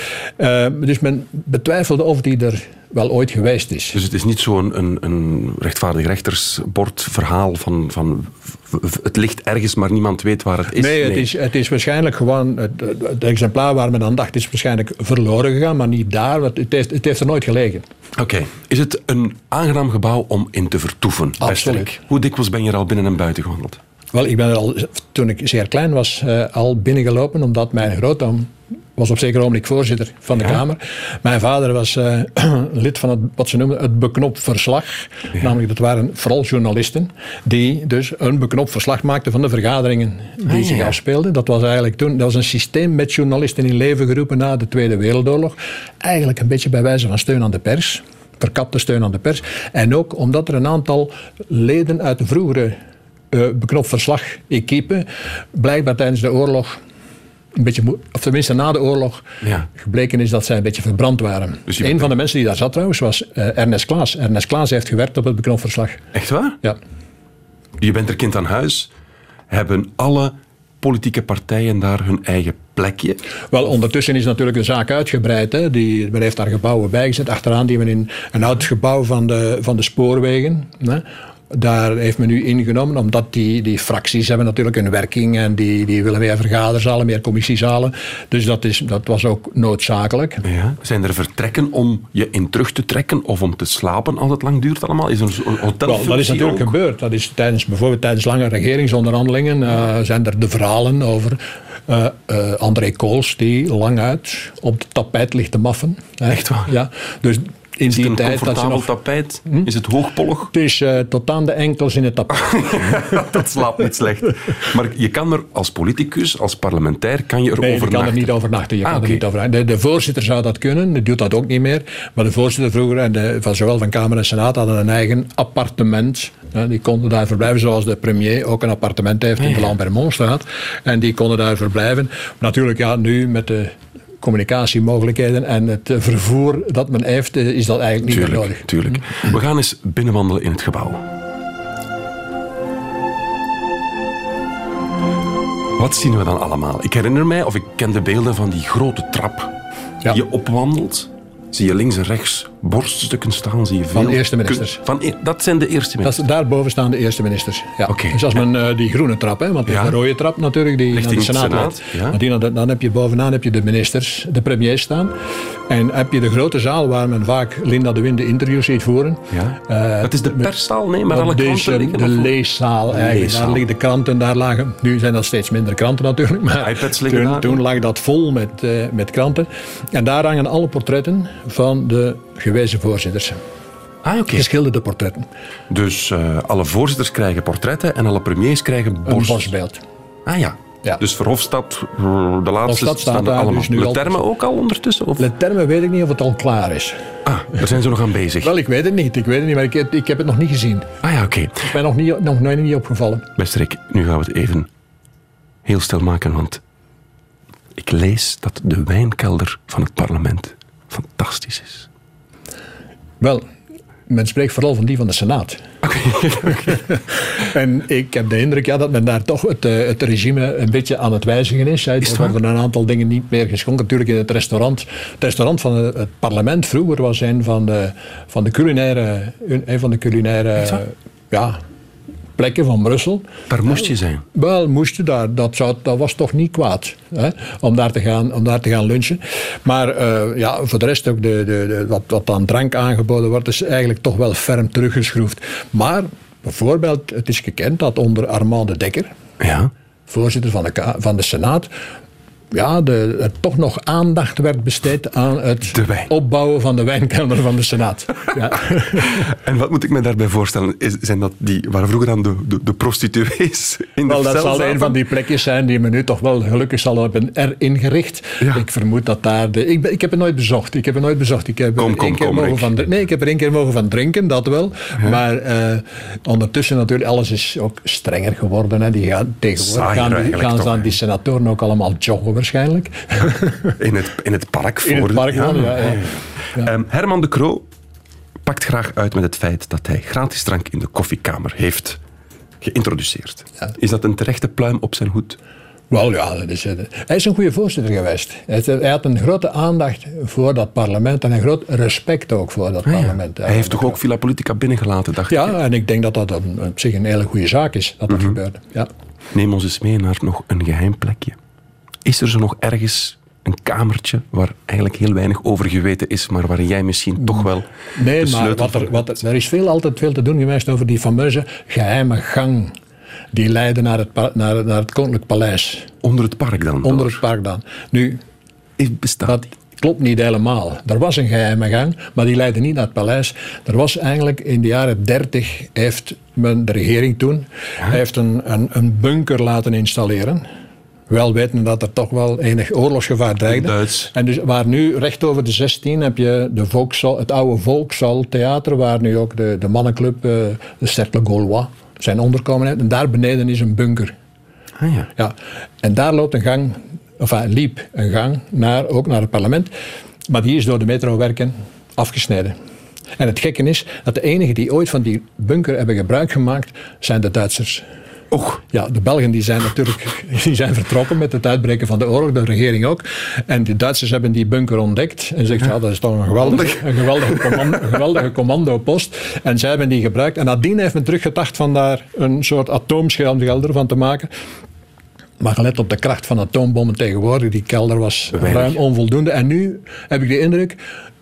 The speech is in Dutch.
Eh, dus men betwijfelde of die er wel ooit geweest is. Dus het is niet zo'n een, een rechtvaardig rechtersbordverhaal van, van v- v- het ligt ergens, maar niemand weet waar het is. Nee, het is, het is waarschijnlijk gewoon. Het, exemplaar waar men aan dacht is waarschijnlijk verloren gegaan, maar niet daar. Want het, heeft, het heeft er nooit gelegen. Oké, is het een aangenaam gebouw om in te vertoeven? Absoluut. Rick? Hoe dikwijls ben je er al binnen en buiten gewandeld? Wel, ik ben er al, toen ik zeer klein was, eh, al binnengelopen, omdat mijn grootoom was op zeker ogenblik voorzitter van de Ja. Kamer. Mijn vader was eh, lid van het, wat ze noemen het beknopt verslag. Namelijk, dat waren vooral journalisten die dus een beknopt verslag maakten van de vergaderingen die Ah, zich ja. afspeelden. Dat was eigenlijk toen, dat was een systeem met journalisten in leven geroepen na de Tweede Wereldoorlog. Eigenlijk een beetje bij wijze van steun aan de pers. Verkapte steun aan de pers. En ook omdat er een aantal leden uit de vroegere eh beknopt verslag equipe blijkbaar tijdens de oorlog een beetje, of tenminste na de oorlog, Ja. gebleken is dat zij een beetje verbrand waren. Dus een van de mensen die daar zat trouwens was eh, Ernest Klaas. Ernest Klaas heeft gewerkt op het beknopt verslag. Echt waar? Ja. Je bent er kind aan huis. Hebben alle politieke partijen daar hun eigen plekje? Wel, ondertussen is natuurlijk de zaak uitgebreid. Hè. Die, men heeft daar gebouwen bijgezet. Achteraan die men in een oud gebouw van de, van de spoorwegen. Hè. Daar heeft men nu ingenomen, omdat die, die fracties hebben natuurlijk een werking en die, die willen meer vergaderzalen, meer commissiezalen. Dus dat, is, dat was ook noodzakelijk. Ja. Zijn er vertrekken om je in terug te trekken of om te slapen als het lang duurt allemaal? Is er een hotel? Dat is natuurlijk gebeurd. Dat is tijdens, bijvoorbeeld tijdens lange regeringsonderhandelingen uh, zijn er de verhalen over uh, uh, André Kools die lang uit op het tapijt ligt te maffen. Echt waar? Ja. Dus in is die het een tijd dat je nog... tapijt? Is het hoogpollig? Het is uh, tot aan de enkels in het tapijt. dat slaapt niet slecht. Maar je kan er als politicus, als parlementair, kan je er Nee, je overnachten. kan er niet overnachten. Je Ah, kan er niet overnachten. De, de voorzitter zou dat kunnen, die doet dat ook niet meer. Maar de voorzitter vroeger, en de, van zowel van Kamer en Senaat, hadden een eigen appartement. Die konden daar verblijven, zoals de premier ook een appartement heeft in de Lambermontstraat. En die konden daar verblijven. Natuurlijk, ja, nu met de communicatiemogelijkheden en het vervoer dat men heeft, eh, is dat eigenlijk niet meer nodig. Tuurlijk, tuurlijk. We gaan eens binnenwandelen in het gebouw. Wat zien we dan allemaal? Ik herinner mij, of ik ken de beelden van die grote trap. Ja. Die je opwandelt. Zie je links en rechts borststukken staan. Zie je veel Van eerste ministers. Van, e- dat zijn de eerste Dat ministers. is, daarboven staan de eerste ministers. Ja. Dus als men eh, die groene trap, hè, want Ja. de rode trap natuurlijk, die naar de Senaat ja. Die de- dan heb je bovenaan heb je de ministers, de premiers staan. En heb je de grote zaal waar men vaak Linda de Winde interviews ziet voeren. Ja. Eh, dat is de perszaal, nee, maar alle dat kranten eh, liggen. de leeszaal eigenlijk. leeszaal. Daar liggen de kranten, daar lagen... Nu zijn dat steeds minder kranten natuurlijk. Maar iPads liggen toen, daar. toen lag dat vol met, eh, met kranten. En daar hangen alle portretten van de gewezen voorzitters. Ah. Geschilderde portretten. Dus eh, alle voorzitters krijgen portretten en alle premiers krijgen Een borst. borstbeeld. Ah ja. Ja. Dus Verhofstadt, eh, de laatste, Verhofstadt staat staan er allemaal. dus nu al termen ook al ondertussen? Of? De termen weet ik niet of het al klaar is. Ah, daar zijn ze nog aan bezig. Wel, ik weet het niet. Ik weet het niet, maar ik, heb- ik heb het nog niet gezien. Ah ja, oké. Ik ben nog, niet, nog nooit niet opgevallen. Beste Rick, nu gaan we het even heel stil maken, want ik lees dat de wijnkelder van het parlement fantastisch is. Wel, men spreekt vooral van die van de Senaat. en ik heb de indruk ja, dat men daar toch het, eh, het regime een beetje aan het wijzigen is. Hè. Er worden een aantal dingen niet meer geschonken. Natuurlijk in het restaurant. Het restaurant van het, het parlement vroeger was een van de, van de culinaire, een van de culinaire ja, plekken van Brussel. Daar moest je zijn. Wel, moest je daar. Dat, zou, dat was toch niet kwaad hè, om, daar te gaan, om daar te gaan lunchen. Maar eh, ja, voor de rest ook de, de, de, wat, wat aan drank aangeboden wordt, is eigenlijk toch wel ferm teruggeschroefd. Maar bijvoorbeeld, het is gekend dat onder Armand de Dekker, Ja. voorzitter van de, van de Senaat, ja, de, er toch nog aandacht werd besteed aan het opbouwen van de wijnkelder van de Senaat. Ja. En wat moet ik me daarbij voorstellen? Is, zijn dat die waar vroeger dan de, de, de prostituees in Wel, de dat zal een van die plekjes zijn die men nu toch wel gelukkig zal hebben eringericht. Ja. Ik vermoed dat daar... De, ik, ben- ik heb het nooit bezocht. Ik heb het nooit bezocht. Ik heb Kom, er kom, één keer kom, mogen Rick. van... Nee, ik heb er één keer mogen van drinken, dat wel. Maar eh, ondertussen natuurlijk, alles is ook strenger geworden. Hè. Die gaan, tegenwoordig Saaier gaan, gaan hè? die senatoren ook allemaal joggen waarschijnlijk. In het, in het park voor In het park ja, ja. Ehm, Herman de Croo pakt graag uit met het feit dat hij gratis drank in de koffiekamer heeft geïntroduceerd. Is dat een terechte pluim op zijn hoed? Wel ja, dat is, eh, hij is een goede voorzitter geweest. Hij had- Hij had een grote aandacht voor dat parlement en een groot respect ook voor dat parlement. Hij heeft toch ook Villa Politica binnengelaten, dacht ik? Ja, en ik denk dat dat een, op zich een hele goede zaak is dat dat Mhm. gebeurde. Ja. Neem ons eens mee naar nog een geheim plekje. Is er zo nog ergens een kamertje waar eigenlijk heel weinig over geweten is, maar waar jij misschien toch wel Nee, maar wat er, wat er, er is veel, altijd veel te doen geweest over die fameuze geheime gang. Die leidde naar het, naar, naar het Koninklijk Paleis. onder het park dan? Onder door? het park dan. Nu, Is- Bestaat dat klopt niet helemaal. Er was een geheime gang, maar die leidde niet naar het paleis. Er was eigenlijk in de jaren 30 heeft men, de regering toen, heeft een, een, een bunker laten installeren. Wel wetende dat er toch wel enig oorlogsgevaar dreigde. Duits. En dus waar nu recht over de 16 heb je de Volkszaal, het oude Volkszaaltheater, waar nu ook de, de mannenclub, eh, de Cercle Gaulois, zijn onderkomen. heeft. En daar beneden is een bunker. Ah, ja. Ja, en daar loopt een gang, of enfin, liep een gang naar, ook naar het parlement. Maar die is door de metrowerken afgesneden. En het gekke is dat de enigen die ooit van die bunker hebben gebruik gemaakt, zijn de Duitsers. Och. Ja, de Belgen die zijn natuurlijk die zijn vertrokken met het uitbreken van de oorlog, de regering ook. En de Duitsers hebben die bunker ontdekt en zegt, ja, dat is toch een geweldige, een geweldige, commando, een geweldige commandopost. En zij hebben die gebruikt. En nadien heeft men teruggedacht van daar een soort atoomschelder van te maken. Maar gelet op de kracht van atoombommen tegenwoordig, die kelder was Weinig. ruim onvoldoende. En nu heb ik de indruk,